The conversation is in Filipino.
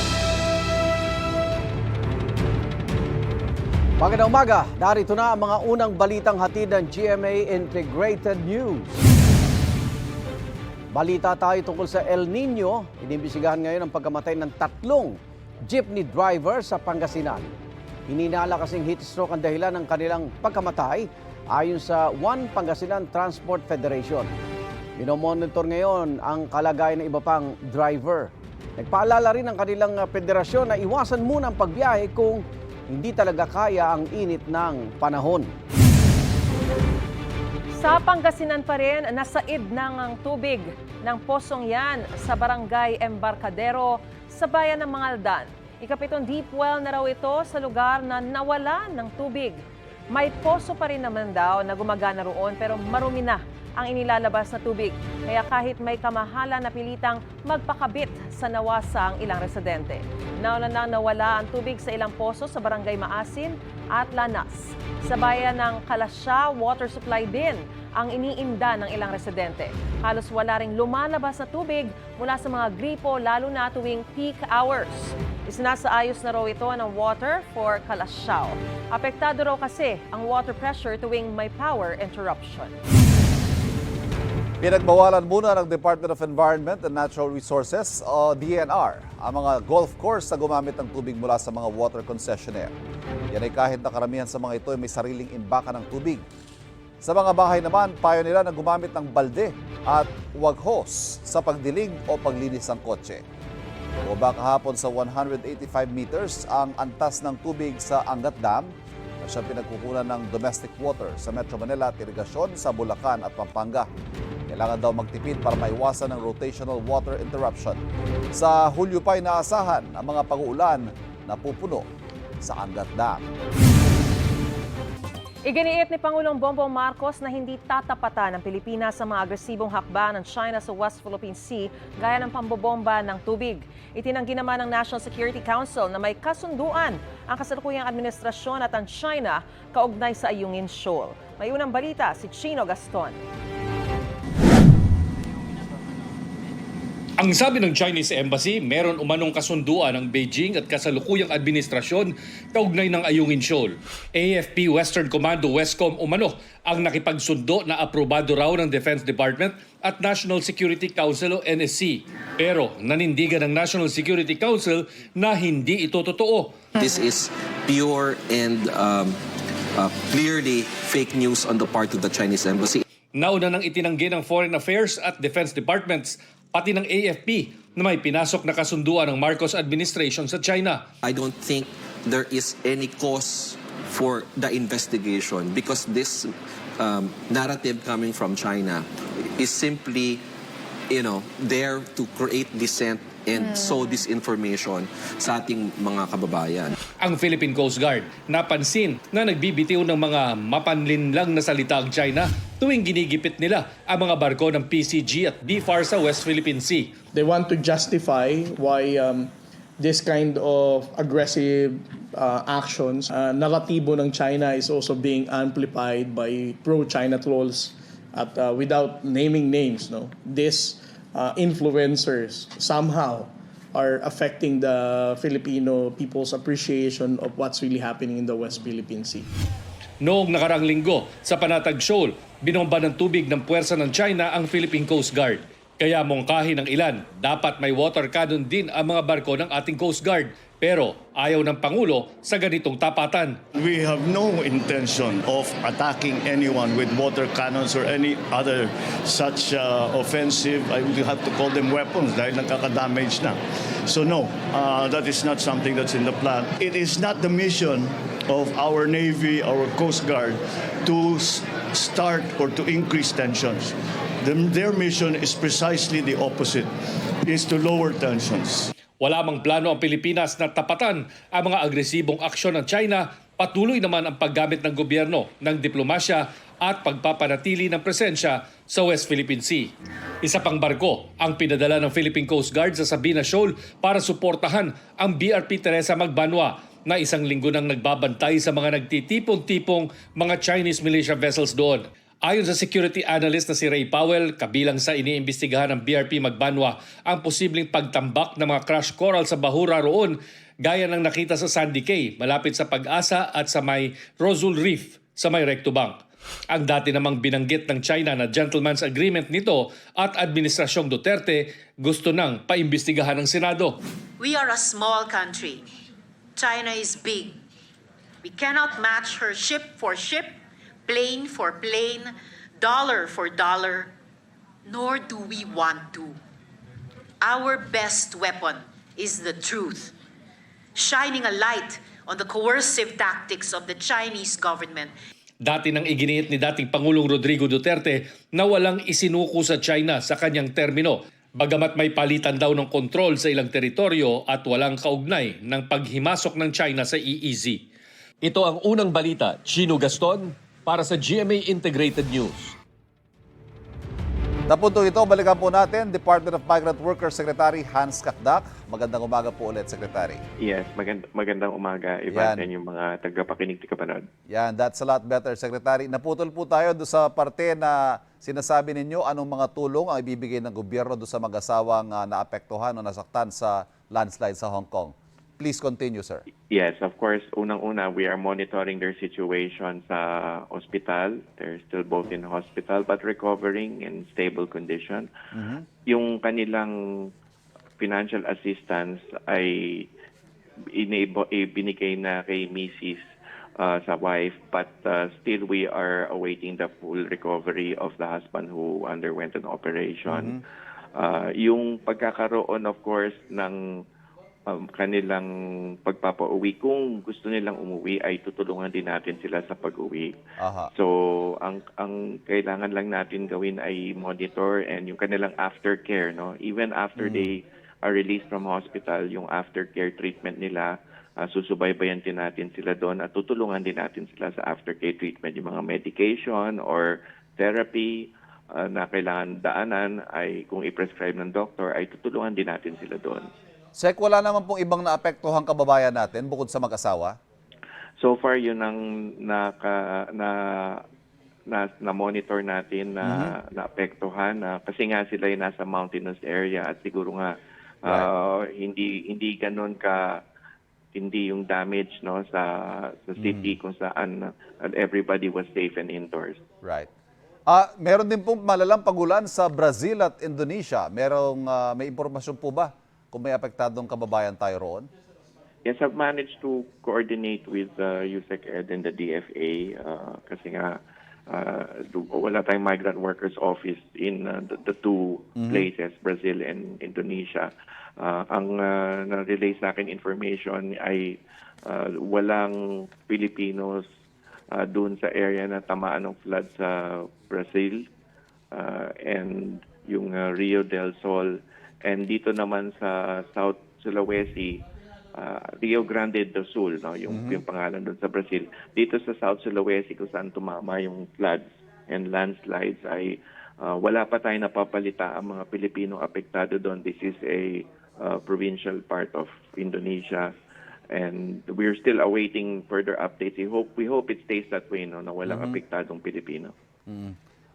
Magandang umaga. Narito na ang mga unang balitang hatid ng GMA Integrated News. Balita tayo tungkol sa El Nino. Inimbisigahan ngayon ang pagkamatay ng tatlong jeepney driver sa Pangasinan. Hininala kasing heat stroke ang dahilan ng kanilang pagkamatay ayon sa One Pangasinan Transport Federation. Minomonitor ngayon ang kalagayan ng iba pang driver. Nagpaalala rin ang kanilang federasyon na iwasan muna ang pagbiyahe kung hindi talaga kaya ang init ng panahon. Sa Pangasinan pa rin, nasaid ng ang tubig ng posong yan sa barangay Embarcadero sa bayan ng Mangaldan. Ikapitong deep well na raw ito sa lugar na nawala ng tubig. May poso pa rin naman daw na gumagana roon pero marumi na ang inilalabas na tubig. Kaya kahit may kamahala na pilitang magpakabit sa nawasa ang ilang residente. Nauna na nawala ang tubig sa ilang poso sa barangay Maasin at Lanas. Sa bayan ng Kalasya, water supply din ang iniinda ng ilang residente. Halos wala ring lumalabas na tubig mula sa mga gripo lalo na tuwing peak hours. Isinasaayos na raw ito ng water for Kalasyaw. Apektado raw kasi ang water pressure tuwing may power interruption. Pinagbawalan muna ng Department of Environment and Natural Resources o DNR ang mga golf course na gumamit ng tubig mula sa mga water concessionaire. Yan ay kahit na karamihan sa mga ito ay may sariling imbaka ng tubig. Sa mga bahay naman, payo nila na gumamit ng balde at wag hose sa pagdilig o paglinis ng kotse. Bumaba kahapon sa 185 meters ang antas ng tubig sa Angat Dam na siyang pinagkukunan ng domestic water sa Metro Manila at irigasyon sa Bulacan at Pampanga. Kailangan daw magtipid para maiwasan ng rotational water interruption. Sa Hulyo pa ay naasahan ang mga pag-uulan na pupuno sa Angat Dam. Iginiit ni Pangulong Bongbong Marcos na hindi tatapatan ng Pilipinas sa mga agresibong hakbang ng China sa West Philippine Sea gaya ng pambobomba ng tubig. Itinanggi naman ng National Security Council na may kasunduan ang kasalukuyang administrasyon at ang China kaugnay sa Ayungin Shoal. May unang balita si Chino Gaston. Ang sabi ng Chinese Embassy, meron umanong kasunduan ng Beijing at kasalukuyang administrasyon kaugnay ng Ayungin Shoal. AFP Western Commando Westcom umano ang nakipagsundo na aprobado raw ng Defense Department at National Security Council o NSC. Pero nanindigan ng National Security Council na hindi ito totoo. This is pure and um, uh, clearly fake news on the part of the Chinese embassy. Nauna nang itinanggi ng Foreign Affairs at Defense Departments pati ng AFP na may pinasok na kasunduan ng Marcos administration sa China. I don't think there is any cause for the investigation because this um, narrative coming from China is simply, you know, there to create dissent and sow disinformation sa ating mga kababayan. ang Philippine Coast Guard. Napansin na nagbibitiw ng mga mapanlinlang na salita ang China tuwing ginigipit nila ang mga barko ng PCG at DFAR sa West Philippine Sea. they want to justify why um, this kind of aggressive uh, actions, uh, naratibo ng China is also being amplified by pro-China trolls at uh, without naming names. No, these uh, influencers somehow are affecting the Filipino people's appreciation of what's really happening in the West Philippine Sea. Noong nakarang linggo sa Panatag Shoal, binomba ng tubig ng puwersa ng China ang Philippine Coast Guard. Kaya mongkahi ng ilan, dapat may water cannon din ang mga barko ng ating Coast Guard. Pero ayaw ng Pangulo sa ganitong tapatan. We have no intention of attacking anyone with water cannons or any other such uh, offensive, I would have to call them weapons dahil nakaka-damage na. So no, uh, that is not something that's in the plan. It is not the mission of our Navy, our Coast Guard to start or to increase tensions. The- their mission is precisely the opposite, is to lower tensions. Wala mang plano ang Pilipinas na tapatan ang mga agresibong aksyon ng China, patuloy naman ang paggamit ng gobyerno ng diplomasya at pagpapanatili ng presensya sa West Philippine Sea. Isa pang barko ang pinadala ng Philippine Coast Guard sa Sabina Shoal para suportahan ang BRP Teresa Magbanwa na isang linggo nang nagbabantay sa mga nagtitipong-tipong mga Chinese militia vessels doon. Ayon sa security analyst na si Ray Powell, kabilang sa iniimbestigahan ng BRP Magbanwa ang posibleng pagtambak ng mga crash coral sa Bahura roon gaya ng nakita sa Sandy Cay, malapit sa Pag-asa at sa may Rosul Reef sa may Recto Bank. Ang dati namang binanggit ng China na gentleman's agreement nito at Administrasyong Duterte gusto nang paimbestigahan ng Senado. We are a small country. China is big. We cannot match her ship for ship, plane for plane, dollar for dollar, nor do we want to. Our best weapon is the truth, shining a light on the coercive tactics of the Chinese government Dati nang iginiit ni dating Pangulong Rodrigo Duterte na walang isinuko sa China sa kanyang termino. Bagamat may palitan daw ng kontrol sa ilang teritoryo at walang kaugnay ng paghimasok ng China sa EEZ. Ito ang unang balita, Chino Gaston, para sa GMA Integrated News. Napunto ito, balikan po natin, Department of Migrant Workers Secretary Hans Kakdak. Magandang umaga po ulit, Secretary. Yes, magand- magandang umaga, Ivan, Yan. and yung mga tagapakinig at kapanood. Yan, that's a lot better, Secretary. Naputol po tayo doon sa parte na sinasabi ninyo anong mga tulong ang ibibigay ng gobyerno doon sa mag-asawang ah, naapektuhan o nasaktan sa landslide sa Hong Kong. Please continue, sir. Yes, of course, unang-una, we are monitoring their situation sa hospital. They're still both in hospital but recovering in stable condition. Yung kanilang financial assistance ay inabo, eh, binigay na kay Mrs. uh, sa wife but uh, still we are awaiting the full recovery of the husband who underwent an operation. Uh, yung pagkakaroon of course ng um, kanilang pagpapauwi kung gusto nilang umuwi ay tutulungan din natin sila sa pag-uwi. Aha. So, ang ang kailangan lang natin gawin ay monitor and yung kanilang aftercare, no? Even after they are released from hospital, yung aftercare treatment nila, uh, susubaybayan din natin sila doon at tutulungan din natin sila sa aftercare treatment, yung mga medication or therapy uh, na kailangan daanan ay kung i-prescribe ng doctor ay tutulungan din natin sila doon. Sec, wala naman pong ibang naapektuhang kababayan natin bukod sa mag-asawa? So far yun ang naka, na na, na monitor natin na naapektuhan na kasi nga sila ay nasa mountainous area at siguro nga ah, hindi hindi ganoon ka hindi yung damage no sa sa city kung saan uh, everybody was safe and indoors. Right. Ah, meron din pong malalang pagulan sa Brazil at Indonesia. Merong ah, may impormasyon po ba kung may apektadong kababayan tayo roon? Yes, I've managed to coordinate with uh, USEC Ed and the DFA uh, kasi nga uh, wala tayong migrant workers office in uh, the, the two places, Brazil and Indonesia. Uh, ang uh, na-relay sa akin information ay uh, walang Filipinos uh, doon sa area na tamaan ng flood sa Brazil uh, and yung uh, Rio del Sol and dito naman sa South Sulawesi uh, Rio Grande do Sul no? Yung yung pangalan doon sa Brazil. Dito sa South Sulawesi kung saan tumama yung floods and landslides ay uh, wala pa tayong napapalita ang mga Pilipino apektado doon this is a uh, provincial part of Indonesia. And we're still awaiting further updates. We hope we hope it stays that way no? Na walang apektadong Pilipino.